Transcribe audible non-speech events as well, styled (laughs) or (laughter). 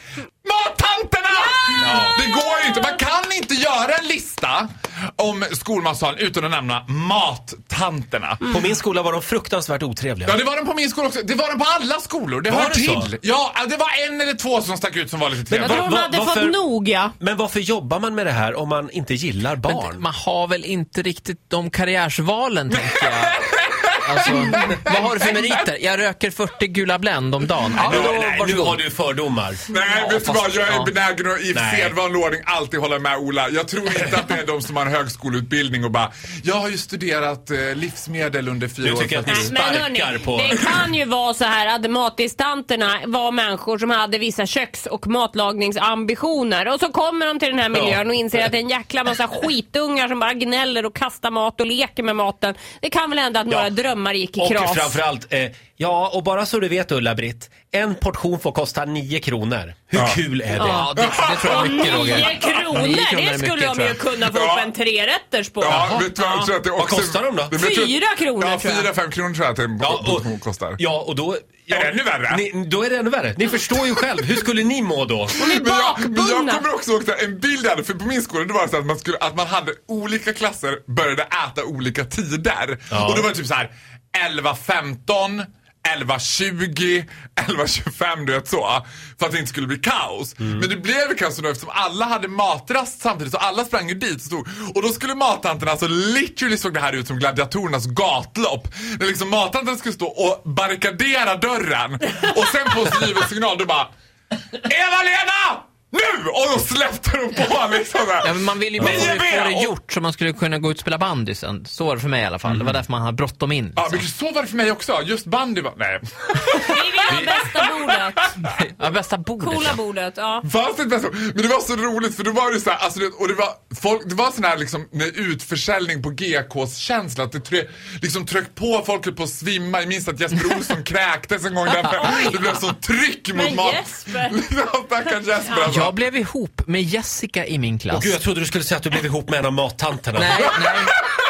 Mattanterna! Det går ju inte. Man kan inte göra en lista om skolmatsalen utan att nämna mattanterna. På min skola var de fruktansvärt otrevliga. Ja, det var den på min skola också. Det var den på alla skolor. Det Var hör det så? till. Ja, det var en eller två som stack ut som var lite Men trevliga. Jag tror va- hon hade varför- fått nog ja. Men varför jobbar man med det här om man inte gillar barn? Men man har väl inte riktigt de karriärsvalen, tänker jag. Alltså, vad har du för meriter? Jag röker 40 gula Blend om dagen. Ja, Nu, men då, nej, nu varsågod. har du fördomar. Nej, vet du fast- vad? Jag är ja. benägen att i Nej. sedvanlig ordning alltid hålla med Ola. Jag tror inte att det är de som har en högskoleutbildning och bara, jag har ju studerat eh, livsmedel under fyra Nu år. tycker jag att för ni Nej, men sparkar hörni, på... det kan ju vara så här att matistanterna var människor som hade vissa köks och matlagningsambitioner och så kommer de till den här miljön och inser att det är en jäkla massa skitungar som bara gnäller och kastar mat och leker med maten. Det kan väl hända att några drömmar gick i Och kras. framförallt, eh, ja och bara så du vet Ulla-Britt, en portion får kosta 9 kronor. Hur Ja. kul är det? Ja, det, det tror jag Och är mycket, Roger. nio kronor, Nio kronor är det mycket, skulle tror de ju jag. kunna få Ja. upp en trerätters på. Ja, vet du vad, jag tror att det också... Vad kostar de då? Men jag tror- Fyra kronor, Ja, tror jag. fyra, fem kronor tror jag att det Ja, en kostar. Ja, och då... Ja, Är det ännu värre? Ni, då är det ännu värre. Ni förstår ju själv, hur skulle ni må då? Men jag, men jag bakbundna. kommer också ihåg så här, en bild jag hade, för på min skola det var det så att man, skulle, att man hade olika klasser började äta olika tider. Ja. Och då var det typ så här 11.15, 11.20, 11.25 du vet så. För att det inte skulle bli kaos. Men det blev ju kaos då eftersom alla hade matrast samtidigt så alla sprang ju dit. och Stod, och då skulle mattanterna, alltså literally såg det här ut som gladiatorernas gatlopp. När liksom mattanterna skulle stå och barrikadera dörren. Och sen på given signal då bara Eva-Lena! Nu! Och då släppte de på liksom. Ja, men man vill ju bara Men få jag det, vet, få det och- gjort så man skulle kunna gå ut och spela bandy sen. Så var det för mig i alla fall. Det var därför man hade bråttom in. Ja, Liksom. men så var det för mig också. Just bandy var... Nej. Vi vill ha bästa bordet. Ja, bästa bordet. Coola ja. bordet, ja. Fanns det ett bästa Men det var så roligt för då var det så här, alltså, det, och det var, folk, det var sån här liksom med utförsäljning på GKs känsla att det tre, liksom tryck på folk höll på att svimma. Jag minns att Jesper (laughs) Olsson kräktes en gång därför det blev sånt tryck mot Men mat. Jesper. (laughs) Ja, Stackars Jesper alltså. Jag blev ihop med Jessica i min klass. Gud, jag trodde du skulle säga att du blev ihop med en av mattanterna. Nej, nej.